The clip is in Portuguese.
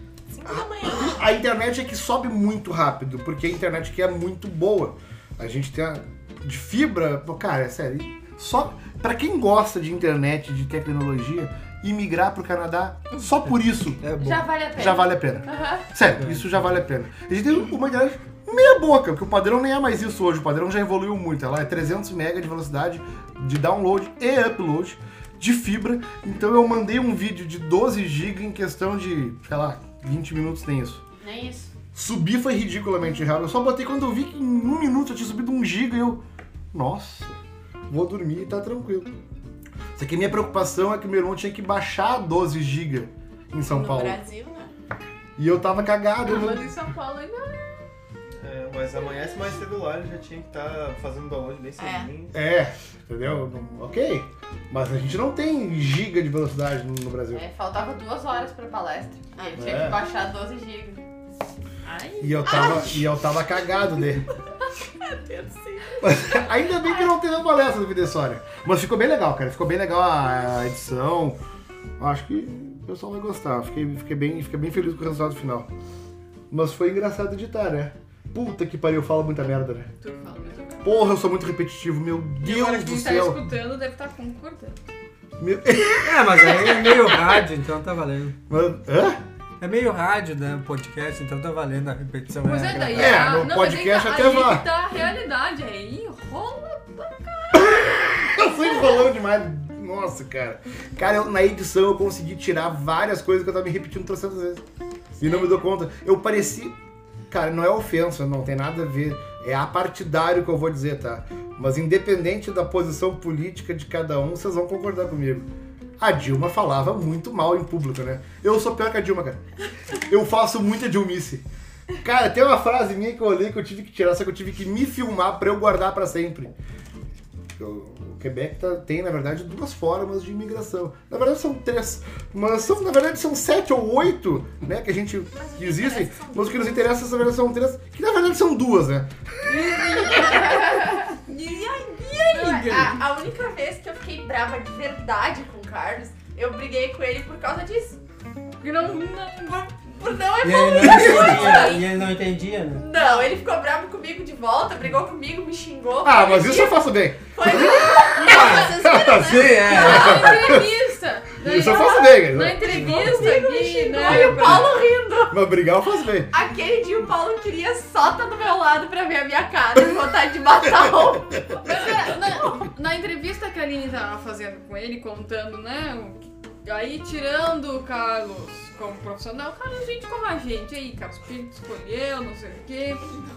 Cinco da manhã. A internet aqui sobe muito rápido, porque a internet aqui é muito boa. A gente tem a. De fibra, pô, cara, é sério. Só. Pra quem gosta de internet, de tecnologia, imigrar pro Canadá só por isso É bom. Já vale a pena. já vale a pena. Sério, isso já vale a pena. A gente tem uma internet meia boca, porque o padrão nem é mais isso hoje. O padrão já evoluiu muito. Ela é 300 mega de velocidade de download e upload de fibra. Então eu mandei um vídeo de 12 GB em questão de, sei lá, 20 minutos tem isso. Nem É isso. Subir foi ridiculamente errado. Eu só botei quando eu vi que em um minuto eu tinha subido um giga e eu. Nossa, vou dormir e tá tranquilo. Só que a minha preocupação é que o meu irmão tinha que baixar 12 giga em São No Paulo. Brasil, Uhum. né? E eu tava cagado. Mas né? em São Paulo ainda É, mas amanhece mais cedo lá, ele já tinha que estar fazendo download bem cedinho. É, entendeu? Não- ok. Mas a gente não tem giga de velocidade no, no Brasil. É, faltava duas horas pra palestra. E ele tinha É. que baixar 12 gigas. E eu tava, e eu tava cagado dele. Ainda bem que não teve a palestra do Videssória. Mas ficou bem legal, cara. Ficou bem legal a a edição. Eu Acho que o pessoal vai gostar. Fiquei, fiquei, bem, fiquei bem feliz com o resultado final. Mas foi engraçado editar, né? Puta que pariu, eu falo muita merda, né? tu fala muito bem. Porra, eu sou muito repetitivo, meu E agora Deus do quem tá um céu. escutando deve estar concordando. Meu... É, mas aí é meio rádio, então tá valendo. Mano, hã? É meio rádio, né? Podcast, então tá valendo a repetição. né? Pois é, daí É, a- no não, mas podcast aí, até tá- é aí vai. que tá a realidade, aí rola. Eu fui enrolando demais. Nossa, cara. Cara, eu- na edição eu consegui tirar várias coisas que eu tava me repetindo 300 vezes. E não me dou conta. Eu pareci. Cara, não é ofensa, não tem nada a ver. É apartidário que eu vou dizer, tá? Mas independente da posição política de cada um, vocês vão concordar comigo. A Dilma falava muito mal em público, né? Eu sou pior que a Dilma, cara. Eu faço muita Dilmice. Cara, tem uma frase minha que eu olhei que eu tive que tirar, só que eu tive que me filmar pra eu guardar pra sempre. O Quebec tá- tem, na verdade, duas formas de imigração. Na verdade, são três. Mas são, na verdade, são sete ou oito, né? Que a gente. que existem. Mas o que nos interessa, na verdade, são três. Que na verdade são duas, né? E aí, é, a, a única vez que eu fiquei brava de verdade com o Carlos, eu briguei com ele por causa disso. Porque não, não, Por não E ele não entendia, e ele não entendia, né? Não, ele ficou bravo comigo de volta, brigou comigo, me xingou. Ah, foi mas isso eu agressivo. faço bem. foi. Não, vocês viram, né? Sim, é. na entrevista. Na, Isso eu faço bem, né? na cara. entrevista né? aqui, Olha o Paulo rindo. Mas brigar eu faço bem. Aquele dia o Paulo queria só estar do meu lado pra ver a minha cara e vontade de matar o. Mas, é, na, na entrevista que a Aline tava fazendo com ele, contando, né? o que- Aí tirando o Carlos como profissional, o Carlos, é gente como a gente. Aí, Carlos Pinto escolheu, não sei o quê.